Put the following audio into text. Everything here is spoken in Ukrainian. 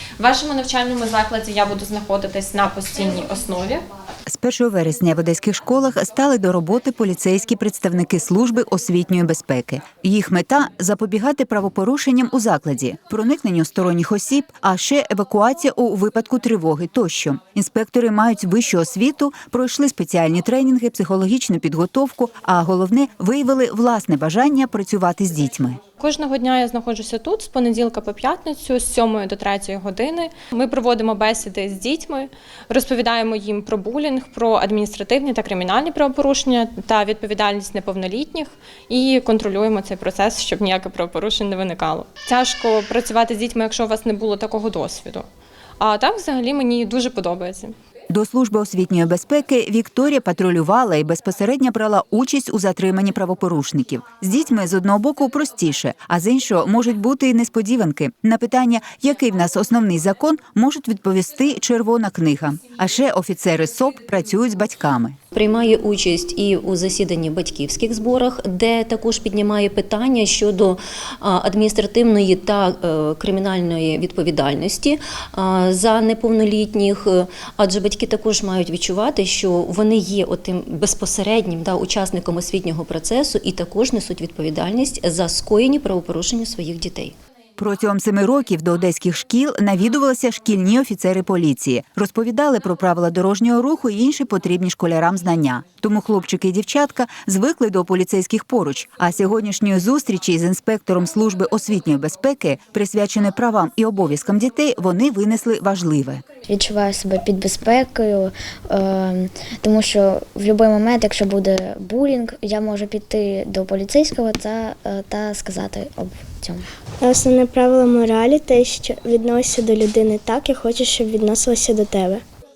В вашому навчальному закладі я буду знаходитись на постійній основі. З 1 вересня в одеських школах стали до роботи поліцейські представники служби освітньої безпеки. Їх мета запобігати правопорушенням у закладі, проникненню сторонніх осіб, а ще евакуація у випадку тривоги тощо. Інспектори мають вищу освіту, пройшли спеціальні тренінги, психологічну підготовку, а головне виявили власне бажання працювати з дітьми. Кожного дня я знаходжуся тут з понеділка по п'ятницю, з 7 до 3 години. Ми проводимо бесіди з дітьми, розповідаємо їм про булінг, про адміністративні та кримінальні правопорушення та відповідальність неповнолітніх і контролюємо цей процес, щоб ніяких правопорушень не виникало. Тяжко працювати з дітьми, якщо у вас не було такого досвіду. А так, взагалі, мені дуже подобається. До служби освітньої безпеки Вікторія патрулювала і безпосередньо брала участь у затриманні правопорушників. З дітьми з одного боку простіше, а з іншого можуть бути і несподіванки. На питання, який в нас основний закон, можуть відповісти червона книга. А ще офіцери СОП працюють з батьками. Приймає участь і у засіданні батьківських зборах, де також піднімає питання щодо адміністративної та е, кримінальної відповідальності за неповнолітніх, адже батьки також мають відчувати, що вони є отим безпосереднім да, учасником освітнього процесу і також несуть відповідальність за скоєні правопорушення своїх дітей. Протягом семи років до одеських шкіл навідувалися шкільні офіцери поліції, розповідали про правила дорожнього руху і інші потрібні школярам знання. Тому хлопчики і дівчатка звикли до поліцейських поруч. А сьогоднішньої зустрічі з інспектором служби освітньої безпеки, присвяченої правам і обов'язкам дітей, вони винесли важливе. відчуваю себе під безпекою, е, тому що в будь-який момент, якщо буде булінг, я можу піти до поліцейського та, е, та сказати об цьому. Основне правило моралі те, що відносишся до людини так, як хочеш, щоб відносилася до тебе.